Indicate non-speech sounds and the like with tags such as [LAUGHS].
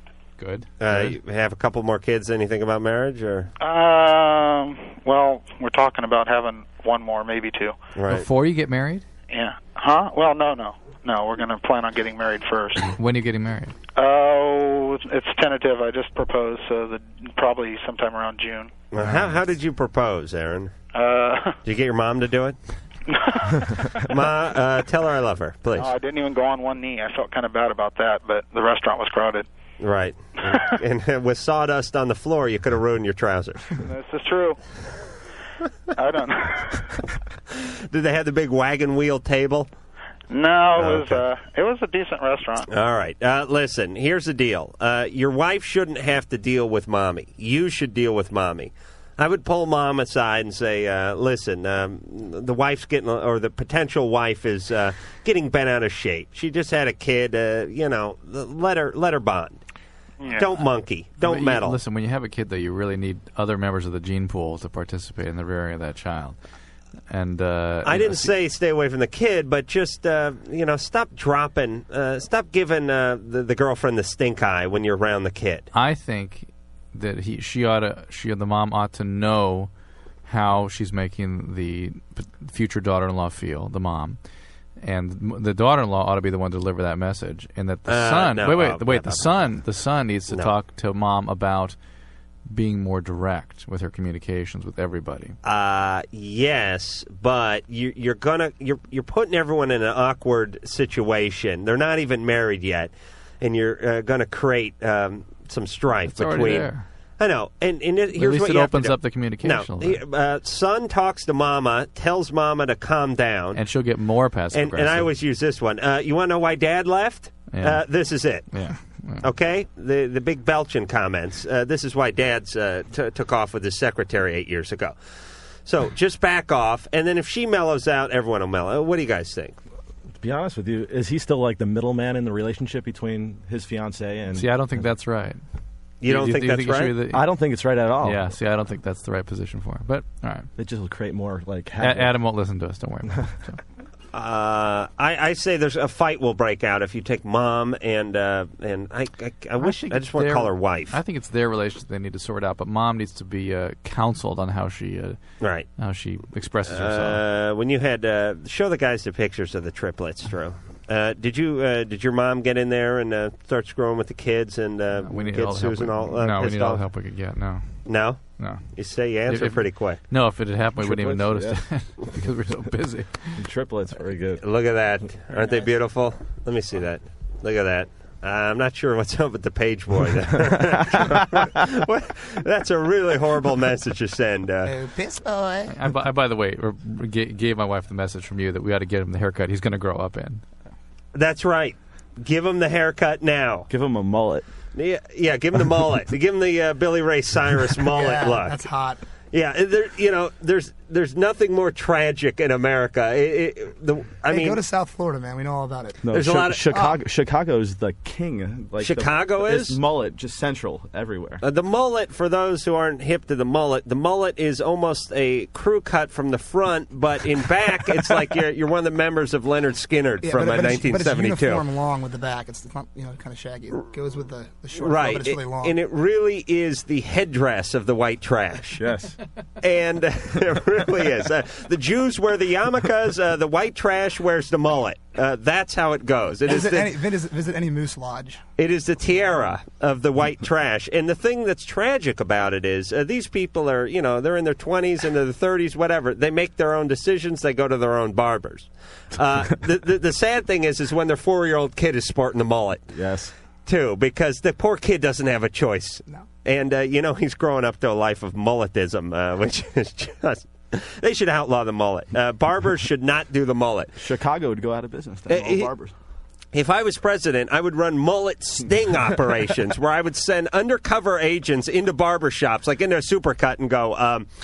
Good. Uh, you have a couple more kids. Anything about marriage or Um. Well, we're talking about having one more, maybe two. right? Before you get married, Yeah. Huh? Well, no, no, no. We're gonna plan on getting married [LAUGHS] first. when are you getting married? Oh, it's tentative. I just proposed, so the, probably sometime around June. Well, how how did you propose, Aaron? Uh, [LAUGHS] Did you get your mom to do it? Ma, uh, tell her I love her, please. no, I didn't even go on one knee. I felt kind of bad about that, but the restaurant was crowded. [LAUGHS] [LAUGHS] Right. And, and with sawdust on the floor, you could have ruined your trousers. This is true. I don't. Did they have the big wagon wheel table? [LAUGHS] No, it was Oh, Okay. uh, it was a decent restaurant. All right. Uh, listen, here's the deal. Uh, your wife shouldn't have to deal with mommy. You should deal with mommy. I would pull mom aside and say, uh, listen, um, the wife's getting, or the potential wife is uh, getting bent out of shape. She just had a kid. Uh, you know, let her, let her bond. Don't monkey. But Don't you- meddle. listen, when you have a kid, though, you really need other members of the gene pool to participate in the rearing of that child. And uh, I you know, didn't say stay away from the kid, but just uh, you know, stop dropping, uh, stop giving uh, the, the girlfriend the stink eye when you're around the kid. I think that he, she ought to, she, the mom ought to know how she's making the p- future daughter-in-law feel, the mom, and m- the daughter-in-law ought to be the one to deliver that message, and that the Uh, son, no, wait, wait, no, wait, no, the no, son, the son needs to No. talk to mom about being more direct with her communications with everybody. Uh, yes, but you, you're gonna you're you're putting everyone in an awkward situation. They're not even married yet, and you're uh, gonna create um, some strife already between. there. I know, and and it, At here's least what it you have to opens do. up the communication a No, little he- uh, son talks to mama, tells mama to calm down, and she'll get more passive and, and I always use this one. Uh, you want to know why Dad left? Yeah. Uh, this is it. Yeah. Okay. The the big belching comments. Uh, this is why Dad's uh, t- took off with his secretary eight years ago. So just back off, and then if she mellows out, everyone will mellow. What do you guys think? To be honest with you, is he still like the middleman in the relationship between his fiance and? See, I don't think that's right. You don't think you that's it should right? be I don't think it's right at all. Yeah, see, I don't think that's the right position for him. But all right, it just will create more like. A- havoc. Adam won't listen to us. Don't worry. About [LAUGHS] it. Uh, I, I say there's a fight will break out if you take mom and uh, and I I, I wish I, think just want to their- call her wife. I think it's their relationship they need to sort out. But mom needs to be uh, counseled on how she uh, right how she expresses herself. Uh, when you had uh, show the guys the pictures of the triplets, Drew. Uh, did you uh, did your mom get in there and uh, start scrolling with the kids and uh, We need get all the help Susan we, all uh, no, we pissed need all off? the help we could get. No, No, no. You say you answer If- if- pretty quick. No, if it had happened, we wouldn't even Triplets, notice yeah. it [LAUGHS] because we're so busy. Triplets, very good. Look at that! Aren't they beautiful? Let me see that. Look at that. Uh, I'm not sure what's [LAUGHS] up with the page boy. [LAUGHS] there. [LAUGHS] What? That's a really horrible message to send. Uh, Oh, piss boy. I, bu- I, by the way, r- g- gave my wife the message from you that we ought to get him the haircut he's going to grow up in. that's right. Give him the haircut now. Give him a mullet. Yeah, yeah give him [LAUGHS] the mullet. give him the uh, Billy Ray Cyrus mullet yeah, look. That's hot. Yeah, and there, you know, there's there's nothing more tragic in America. It- it- the- I hey, mean, go to South Florida, man. We know all about it. No, Chi- Chicago. Chicago's the king. Like the- Chicago it's is? mullet, just central everywhere. Uh, the mullet, for those who aren't hip to the mullet, the mullet is almost a crew cut from the front, but in back, it's like you're, you're one of the members of Leonard Skinner [LAUGHS] Yeah, from but, uh, but it's- But it's 1972. uniform long with the back. It's, it's not you know kind of shaggy. It goes with the, the short, right. but it's really It- long. and it really is the headdress of the white trash. Yes. and [LAUGHS] uh, it really is. Uh, the Jews wear the yarmulkes, uh, the white trash wears the mullet. Uh, that's how it goes. It is visit, the- any, visit, visit any moose lodge. It is the tiara of the white trash. And the thing that's tragic about it is uh, these people are, you know, they're in their 20s and their 30s, whatever. They make their own decisions. They go to their own barbers. [LAUGHS] Uh, the, the, the sad thing is, is when their four-year-old kid is sporting the mullet. Yes. Too, because the poor kid doesn't have a choice. And, uh, you know, he's growing up to a life of mulletism, uh, [LAUGHS] which is just... They should outlaw the mullet. Uh, barbers should not do the mullet. Chicago would go out of business. They have Uh, all he- barbers. if I was president, I would run mullet sting operations where I would send undercover agents into barbershops, like into a supercut, and go, um,